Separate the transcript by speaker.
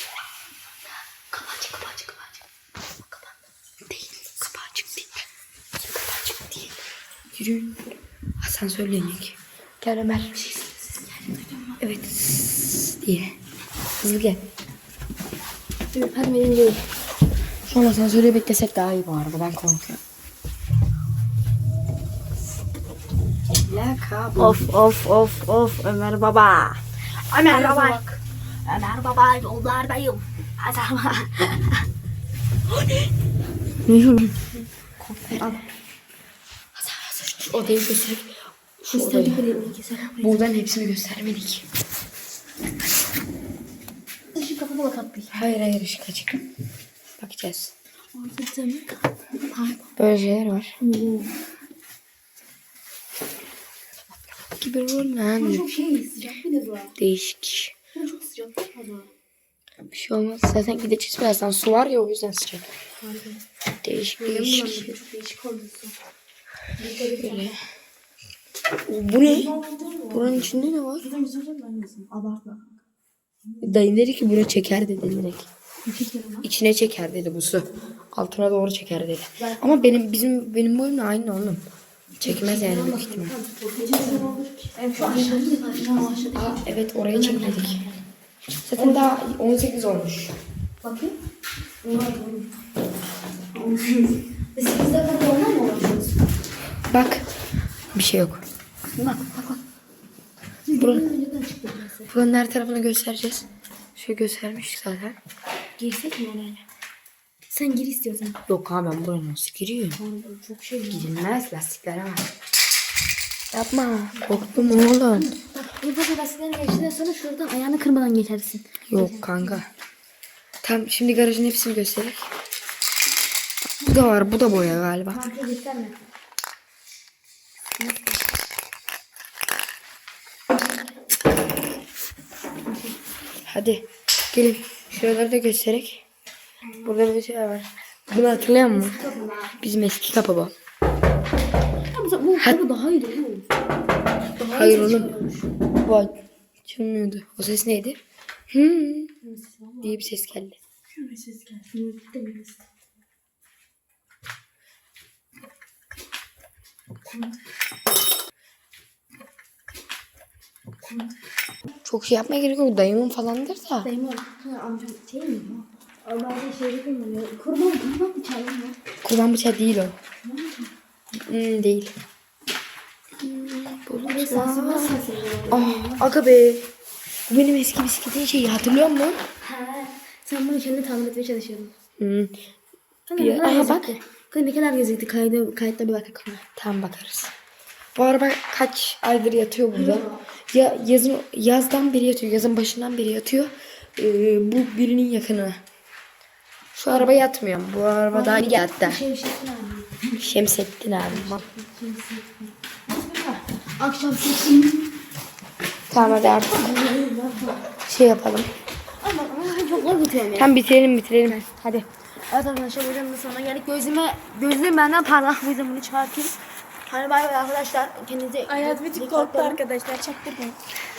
Speaker 1: Yürüyün. Asansörle inek. Gel Ömer. Evet. diye. Hızlı gel.
Speaker 2: Dur hadi benim değil.
Speaker 1: An asansörü beklesek daha iyi bu arada. Ben korkuyorum.
Speaker 2: Of of of of Ömer baba. Ömer baba.
Speaker 3: Ömer baba yollardayım. Azama.
Speaker 1: Şu odayı gösterip şu odayı. Buradan hepsini göstermedik.
Speaker 2: Kafama bak attı.
Speaker 1: Hayır hayır ışık açık. Bakacağız. Böyle şeyler var. Lan.
Speaker 2: Çok şey.
Speaker 1: Değişik.
Speaker 2: Çok sıcak.
Speaker 1: Bir şey olmaz. Zaten gideceğiz birazdan. Su var ya o yüzden sıcak. Değişik değişik.
Speaker 2: Olmuşsun.
Speaker 1: Böyle. Bu ne? Buranın içinde ne var? Dayım dedi ki buraya çeker dedi direkt. İçine çeker dedi bu su. Altına doğru çeker dedi. Ama benim bizim benim boyumla aynı oğlum. Çekmez yani büyük ihtimal. Aa, evet oraya çekmedik. Zaten daha 18 olmuş.
Speaker 2: Bakayım.
Speaker 1: Bak. Bir şey yok.
Speaker 2: Bak bak bak.
Speaker 1: Buranın, buranın her tarafını göstereceğiz. Şu göstermiştik zaten.
Speaker 2: Girsek mi oraya? Sen gir istiyorsan.
Speaker 1: Yok abi ben buraya nasıl giriyor?
Speaker 2: Pardon çok şey.
Speaker 1: Girilmez lastikler var. Yapma. Korktum oğlum.
Speaker 2: Bak burada da lastiklerin geçtiğinden sonra şuradan ayağını kırmadan geçersin.
Speaker 1: Yok kanka. Tamam şimdi garajın hepsini göstererek. Bu da var. Bu da boya galiba.
Speaker 2: Kanka gösterme.
Speaker 1: Hadi. Gelin. Şuraları da göstererek. Burada bir şey var. Bunu hatırlıyor musun? Bizim eski kapı bu.
Speaker 2: Kapı daha iyi değil mi? Daha
Speaker 1: Hayır oğlum. Bu açılmıyordu. O ses neydi? Hmm diye bir ses geldi.
Speaker 2: Şöyle ses geldi. Bir.
Speaker 1: Çok şey yapmaya gerek yok. Dayımın falandır da.
Speaker 2: Dayım. Ha, amcam şey mi? Ama bazen şeyde kullanıyor. Kurban, kurban bıçağı mı?
Speaker 1: Kurban bıçağı değil o. Hmm, değil.
Speaker 2: Sansın.
Speaker 1: Ah aga be. Bu benim eski bisikletin şeyi hatırlıyor musun?
Speaker 2: Ha, sen bunu kendine tahmin etmeye çalışıyordun.
Speaker 1: Hmm.
Speaker 2: Kanka
Speaker 1: Bir- Aha, bak.
Speaker 2: Kanka ne kadar gözüktü? Kayda, kayıtta bir bakalım.
Speaker 1: Tamam bakarız. Bu araba kaç aydır yatıyor burada. Ya yazın yazdan beri yatıyor. Yazın başından beri yatıyor. Ee, bu birinin yakını. Şu araba yatmıyor. Bu araba daha yeni geldi.
Speaker 2: Bir şey abi.
Speaker 1: Şemsettin abi.
Speaker 2: Akşam seçim.
Speaker 1: Tamam hadi artık şey yapalım. Tam bitirelim bitirelim.
Speaker 2: Hadi. Evet arkadaşlar videonun sonuna geldik. Gözüme, gözlüğüm benden parlak. Yüzden bunu çıkartayım. Hani bay bay arkadaşlar. Kendinize
Speaker 3: Ayaz bir tık korktu arkadaşlar çaktırmayın.